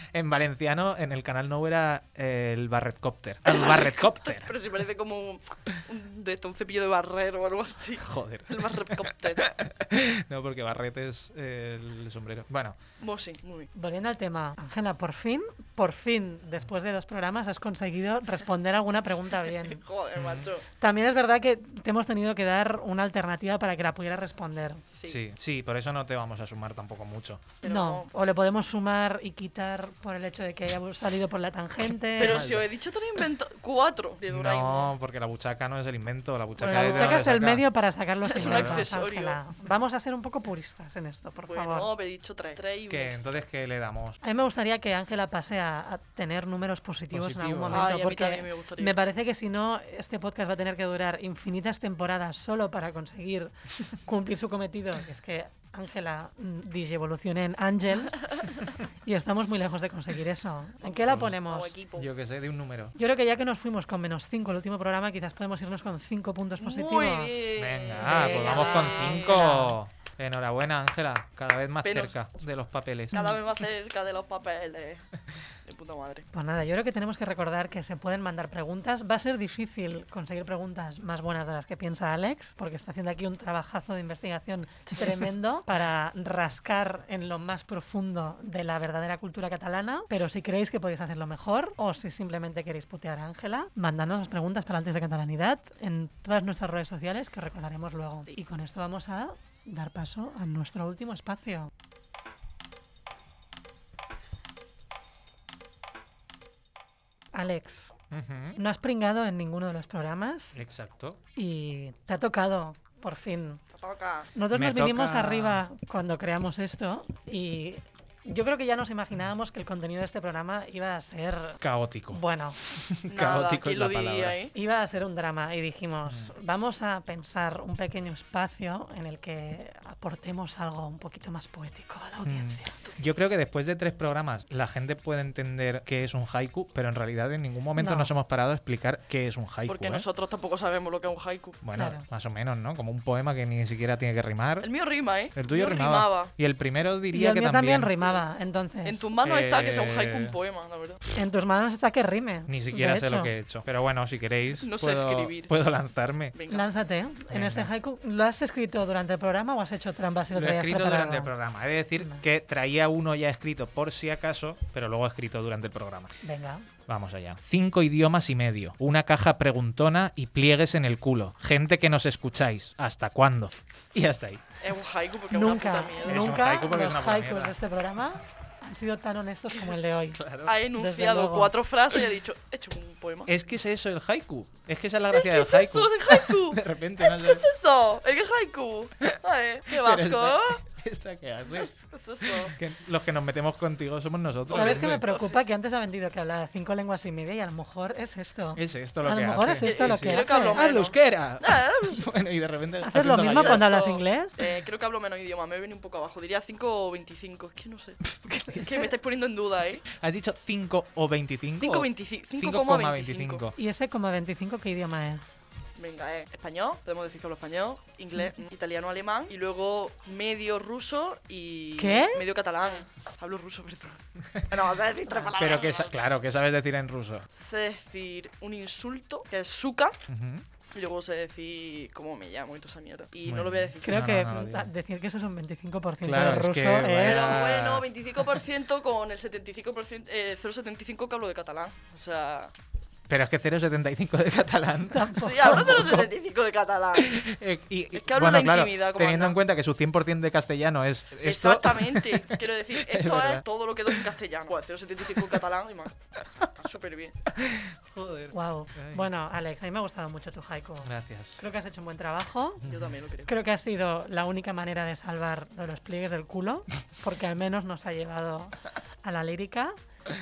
En valenciano, en el canal no era eh, el barretcópter. El barretcópter. Pero si parece como un, un de esto, un cepillo de barrer o algo así. Joder. El barrecóptero. No, porque barret es eh, el sombrero. Bueno, Mosi, muy bien. Volviendo al tema, Ángela, por fin, por fin, después de dos programas, has conseguido responder alguna pregunta bien. Joder, macho. También es verdad que te hemos tenido que dar una alternativa para que la pudieras responder. Sí. sí. sí, por eso no te vamos a sumar tampoco mucho. Pero no, no. o le podemos sumar y quitar por el hecho de que haya salido por la tangente. Pero si os he dicho, te lo invento. Cuatro de Doraemon. No, porque la buchaca no es el invento. La buchaca, la es de buchaca donde es el saca. medio para sacar los Es un inventos, accesorio. Ángela. Vamos a ser un poco puristas en esto, por Pues favor. no, he dicho tres. Tres y un Que extra. entonces, ¿qué le damos? A mí me gustaría que Ángela pase a, a tener números positivos en algún Positivo. momento, Ay, a mí porque también me gustaría. parece que si no, este podcast va a tener que durar infinitas temporadas solo para conseguir cumplir su cometido, que es que Ángela mm, DJ evolucione en Ángel, y estamos muy lejos de conseguir eso. ¿En qué la ponemos? Como equipo. Yo que sé, de un número. Yo creo que ya que nos fuimos con menos 5 el último programa, quizás podemos irnos con 5 puntos positivos. Muy bien. Venga, pues vamos con Venga. cinco. Enhorabuena, Ángela. Cada vez más Pero- cerca de los papeles. Cada vez más cerca de los papeles. De puta madre. Pues nada, yo creo que tenemos que recordar que se pueden mandar preguntas. Va a ser difícil conseguir preguntas más buenas de las que piensa Alex, porque está haciendo aquí un trabajazo de investigación tremendo para rascar en lo más profundo de la verdadera cultura catalana. Pero si creéis que podéis hacerlo mejor o si simplemente queréis putear a Ángela, mandadnos las preguntas para antes de Catalanidad en todas nuestras redes sociales que os recordaremos luego. Y con esto vamos a dar paso a nuestro último espacio. Alex, Ujú. no has pringado en ninguno de los programas Exacto. y te ha tocado, por fin. Te toca. Nosotros Me nos vinimos toca. arriba cuando creamos esto y yo creo que ya nos imaginábamos que el contenido de este programa iba a ser, Caótico. bueno, Nada, Caótico ¿quién es lo la diría, palabra. eh? iba a ser un drama y dijimos, Mm. vamos a pensar un pequeño espacio en el que aportemos algo un poquito más poético Mm. a la audiencia. Yo creo que después de tres programas la gente puede entender qué es un haiku, pero en realidad en ningún momento No. nos hemos parado a explicar qué es un haiku. Porque ¿eh? nosotros tampoco sabemos lo que es un haiku. Bueno, Claro. más o menos, ¿no? Como un poema que ni siquiera tiene que rimar. El mío rima, ¿eh? El tuyo Mío rimaba. Y el primero Y diría el que mío también. también rimaba, entonces. En tus manos está que sea un haiku, Eh, un poema, la verdad. en tus manos está que rime. Ni siquiera de sé lo hecho. que he hecho. Pero bueno, si queréis, No sé puedo, escribir. puedo lanzarme. Venga. Lánzate. En este haiku, ¿lo has escrito durante el programa o has hecho hecho trampa si lo, Lo he traías escrito preparado. durante el programa. Es decir, Vale. que traía uno ya escrito por si acaso, pero luego escrito durante el programa. Venga. Vamos allá. Cinco idiomas y medio. Una caja preguntona y pliegues en el culo. Gente que nos escucháis. ¿Hasta cuándo? Y hasta ahí. Es un haiku porque es Nunca, una puta mierda. Es un nunca haiku porque es los una puta haikus mierda. de este programa han sido tan honestos como el de hoy. Ha Desde enunciado luego. cuatro frases y ha dicho, he hecho un poema. Es que es eso el haiku. Es que esa es la gracia ¿Qué del es Eh, haiku. eso del haiku? De repente no sé. ¿Qué es eso? ¿El que es haiku? Ay, qué vasco. Esta, esta que haces. ¿Qué es eso? Que los que nos metemos contigo somos nosotros. ¿Sabes qué me hombre. preocupa? Que antes ha vendido que hablaba cinco lenguas y media y a lo mejor es esto. Es esto lo A lo que mejor hace. es esto lo que Creo que hablo hace. menos. ¡Habla euskera! Ah, bueno, y de repente. ¿Haces lo apunta mismo la ¿Qué es guitarra. cuando hablas esto? inglés? Eh, creo que hablo menos idioma, me he venido un poco abajo. Diría 5 o 25, es que no sé. Es que me estáis poniendo en duda, ¿eh? ¿Has dicho 5 o 25? 5,25. 5,25. ¿Y ese coma 25 qué idioma es? Venga, eh. Español, podemos decir que hablo español, inglés, Mm. italiano, alemán y luego medio ruso y. ¿Qué? Medio catalán. Hablo ruso, perdón. No, vamos a decir tres palabras. Pero que, sa- claro, que sabes decir en ruso. Sé decir un insulto, que es suka, Ujú. y luego sé decir cómo me llamo y toda esa mierda. Y Muy no lo voy a bien. decir. Creo No, que no, no lo digo. ah, decir que eso es un 25% Claro, de es ruso que, es... bueno. Pero bueno, 25% con el 75%, eh, 0,75 que hablo de catalán. O sea, Pero es que 0,75 de catalán. sí, hablo de los 75 de catalán. Eh, y, y- Es que hablo bueno, en la claro, intimidad, como teniendo anda. en cuenta que su 100% de castellano es esto, Exactamente. Quiero decir, esto es, verdad. todo lo que doy en castellano. Pues 0,75 en catalán y más. Está Súper bien. joder. Wow. Ay. Bueno, Alex, a mí me ha gustado mucho tu haiku. Gracias. Creo que has hecho un buen trabajo. Yo también lo creo. Creo que ha sido la única manera de salvar lo de los pliegues del culo, porque al menos nos ha llevado a la lírica.